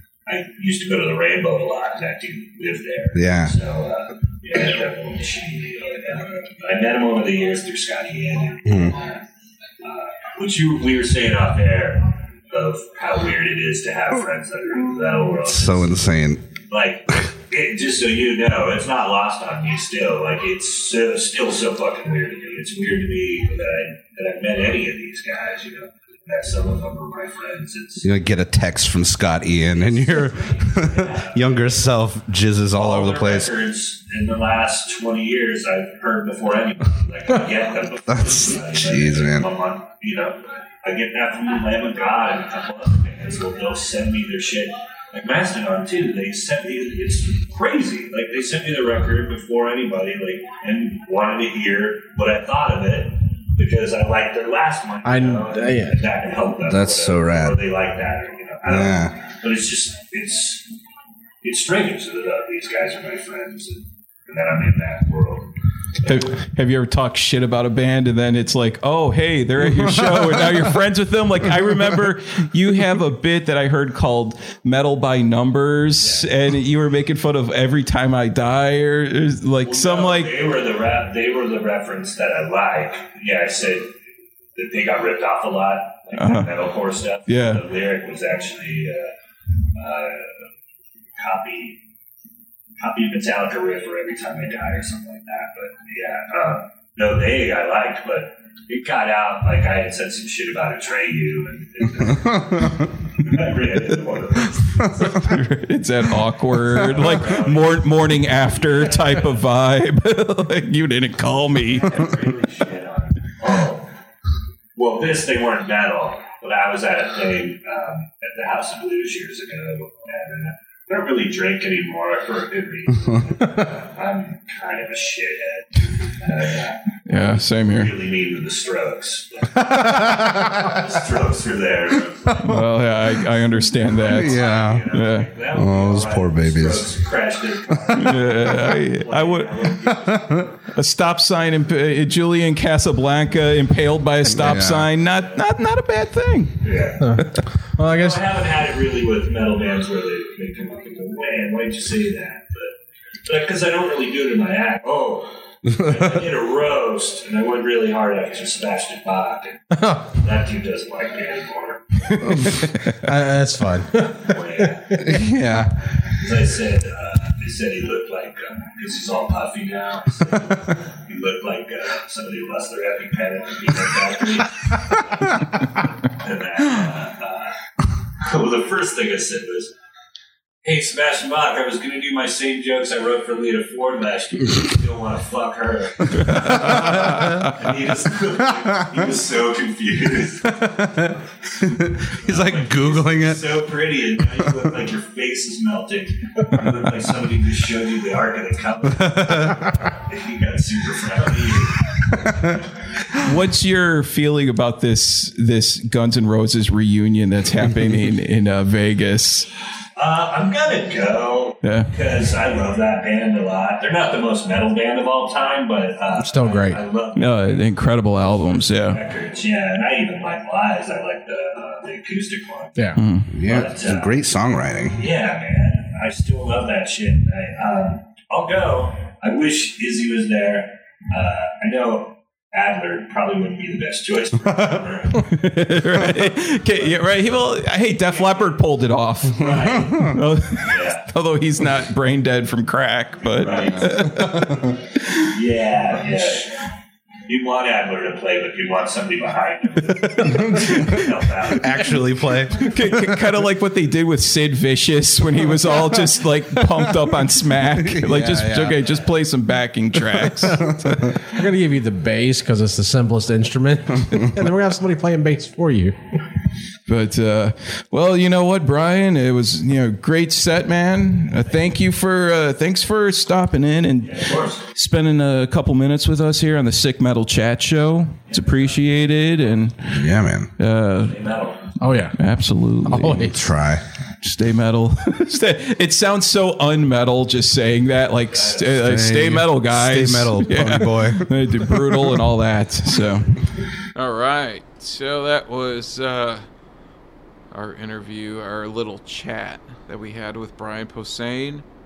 I used to go to the Rainbow a lot. and That dude lived there. Yeah. So uh, yeah, that little machine deal. And, uh, I met him over the years through Scotty Ann. Hmm. Uh, which you we were saying off air of how weird it is to have friends that are in that world. So insane. like it, just so you know, it's not lost on me still. Like it's so, still so fucking weird to me. It's weird to me that I that I've met any of these guys. You know, that some of them are my friends. It's You know, get a text from Scott Ian and your younger self jizzes all over the their place. Records in the last twenty years, I've heard before anyone. Like I get them. Before That's- anybody. jeez, man. I'm on- you know, I get that from the Lamb of God and a couple other bands. They'll, they'll send me their shit. Like Mastodon too, they sent me. It's crazy. Like they sent me the record before anybody. Like and wanted to hear what I thought of it. Because I liked their last one, you I- know, and yeah. that can help them. That's so whatever, rad. Or they like that, or, you know, I don't Yeah. know. But it's just it's it's strange that uh, these guys are my friends and, and that I'm in that world. Have, have you ever talked shit about a band and then it's like, oh, hey, they're at your show and now you're friends with them? Like, I remember you have a bit that I heard called Metal by Numbers and you were making fun of Every Time I Die or, or like some No, like, they were the rap, they were the reference that I like. Yeah, I said that they got ripped off a lot, like the metalcore stuff. Uh-huh. Yeah. the lyric was actually uh, uh, copy copy Metallica riff or Every Time I Die or something like that. But yeah, uh, no, they I liked, but it got out like I had said some shit about Atreyu and. and I really didn't want to- it's that awkward, like mor- morning after type of vibe. like, you didn't call me. really shit on it. Oh. Well, this they weren't metal, but I was at a thing um, at the House of Blues years ago, and uh, I don't really drink anymore for a good reason. I'm kind of a shithead. And Yeah, same I here. really mean to the Strokes. the Strokes are there. Well, yeah, I, I understand that. Yeah. Yeah. That would Oh, be those all right. poor babies. Strokes crashed their car. Yeah, I, I would a stop sign in uh, Julian Casablanca impaled by a stop Yeah. sign. Not not not a bad thing. Yeah. Well, I guess I haven't had it really with metal bands where they, they come up and go, man, why'd you say that? But because I don't really do it in my act. Oh, I did a roast and I went really hard after Sebastian Bach, and that dude doesn't like me anymore. uh, that's fine. Because Yeah. I said, uh, they said he looked like, because he's all puffy now, so he looked like uh, somebody who lost their EpiPen at the peanut factory. and that, uh, uh, well, the first thing I said was, "Hey, Sebastian Bach, I was going to do my same jokes I wrote for Lita Ford last year. but You don't want to fuck her." and he just he was so confused. He's like Googling it. So pretty, and now you look like your face is melting. You look like somebody who showed you the Ark of the Covenant. and he got super frowny. What's your feeling about this this Guns N' Roses reunion that's happening in uh, Vegas? Uh, I'm gonna go Yeah. because I love that band a lot. They're not the most metal band of all time, but uh, Still great. I love No, incredible albums. Yeah, records. Yeah, and I even like Lies. I like the uh, the acoustic one. Yeah. Yeah. It's great songwriting. Yeah, man, I still love that shit. I, um, I'll go. I wish Izzy was there. Uh, I know Adler probably wouldn't be the best choice. For a drummer. right. Okay, yeah, right. He will. Hey, Def Leppard pulled it off, right. Yeah. although he's not brain dead from crack. But Right. yeah, yeah. You want Adler to play, but you want somebody behind him. to help out. Actually play. kind of like what they did with Sid Vicious when he was all just like pumped up on smack. Like just yeah. okay, just play some backing tracks. We're gonna give you the bass because it's the simplest instrument, and then we're gonna have somebody playing bass for you. but uh, well, you know what, Brian? It was you know great set, man. Uh, thank you for uh, thanks for stopping in and spending a couple minutes with us here on the Sick Metal Chat Show. It's appreciated and Yeah, man. uh, Metal. Oh yeah. Oh. absolutely. Always. Try. Stay metal. Stay- it sounds so unmetal just saying that. Like, stay, like, stay metal, guys. Stay metal, pony boy. They do brutal and all that. So, All right. So that was uh, our interview, our little chat that we had with Brian Posehn.